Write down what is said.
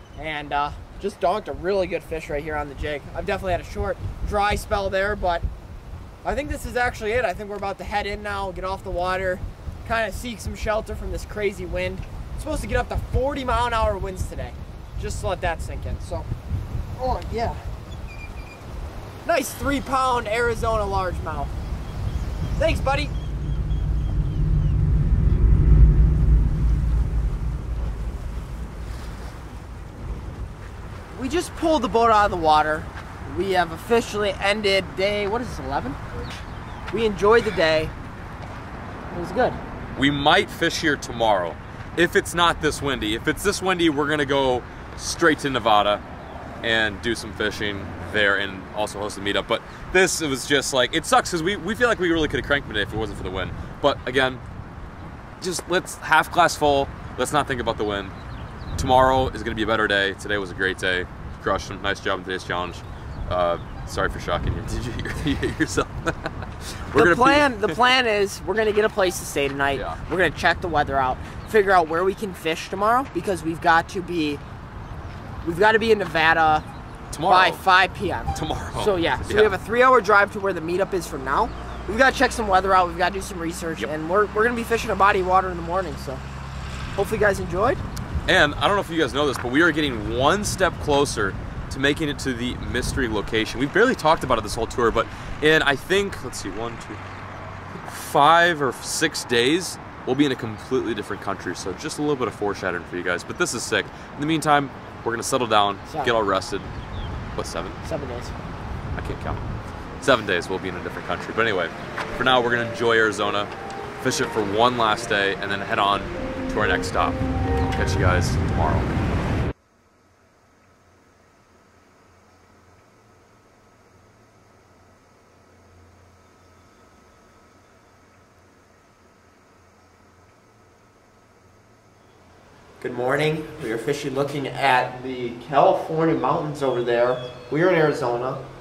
and uh, just donked a really good fish right here on the jig. I've definitely had a short, dry spell there, but I think this is actually it. I think we're about to head in now, get off the water, kind of seek some shelter from this crazy wind. It's supposed to get up to 40 mile an hour winds today. Just to let that sink in. So, oh yeah. Nice three pound Arizona largemouth. Thanks, buddy. Just pulled the boat out of the water. We have officially ended day, what is this, 11? We enjoyed the day. It was good. We might fish here tomorrow. If it's not this windy. If it's this windy, we're gonna go straight to Nevada and do some fishing there and also host a meetup. But this it was just like it sucks because we, we feel like we really could have cranked today if it wasn't for the wind. But again, just let's half glass full. Let's not think about the wind. Tomorrow is gonna be a better day. Today was a great day. Crushed them. Nice job in today's challenge. Uh, sorry for shocking you. Did you hear, you hear yourself? We're the plan the plan is we're gonna get a place to stay tonight. Yeah. We're gonna check the weather out, figure out where we can fish tomorrow because we've got to be we've got to be in Nevada tomorrow. by 5 p.m. Tomorrow. So yeah, so we have a three-hour drive to where the meetup is from now. We've got to check some weather out. We've got to do some research, Yep. and we're, we're gonna be fishing a body of water in the morning. So hopefully you guys enjoyed. And I don't know if you guys know this, but we are getting one step closer to making it to the mystery location. We've barely talked about it this whole tour, but in I think let's see, one, two, five or six days, we'll be in a completely different country. So just a little bit of foreshadowing for you guys. But this is sick. In the meantime, we're gonna settle down, Seven. get all rested. What seven? Seven days. I can't count. Seven days we'll be in a different country. But anyway, for now we're gonna enjoy Arizona, fish it for one last day, and then head on to our next stop. I'll catch you guys tomorrow. Good morning. We are officially looking at the California mountains over there. We are in Arizona.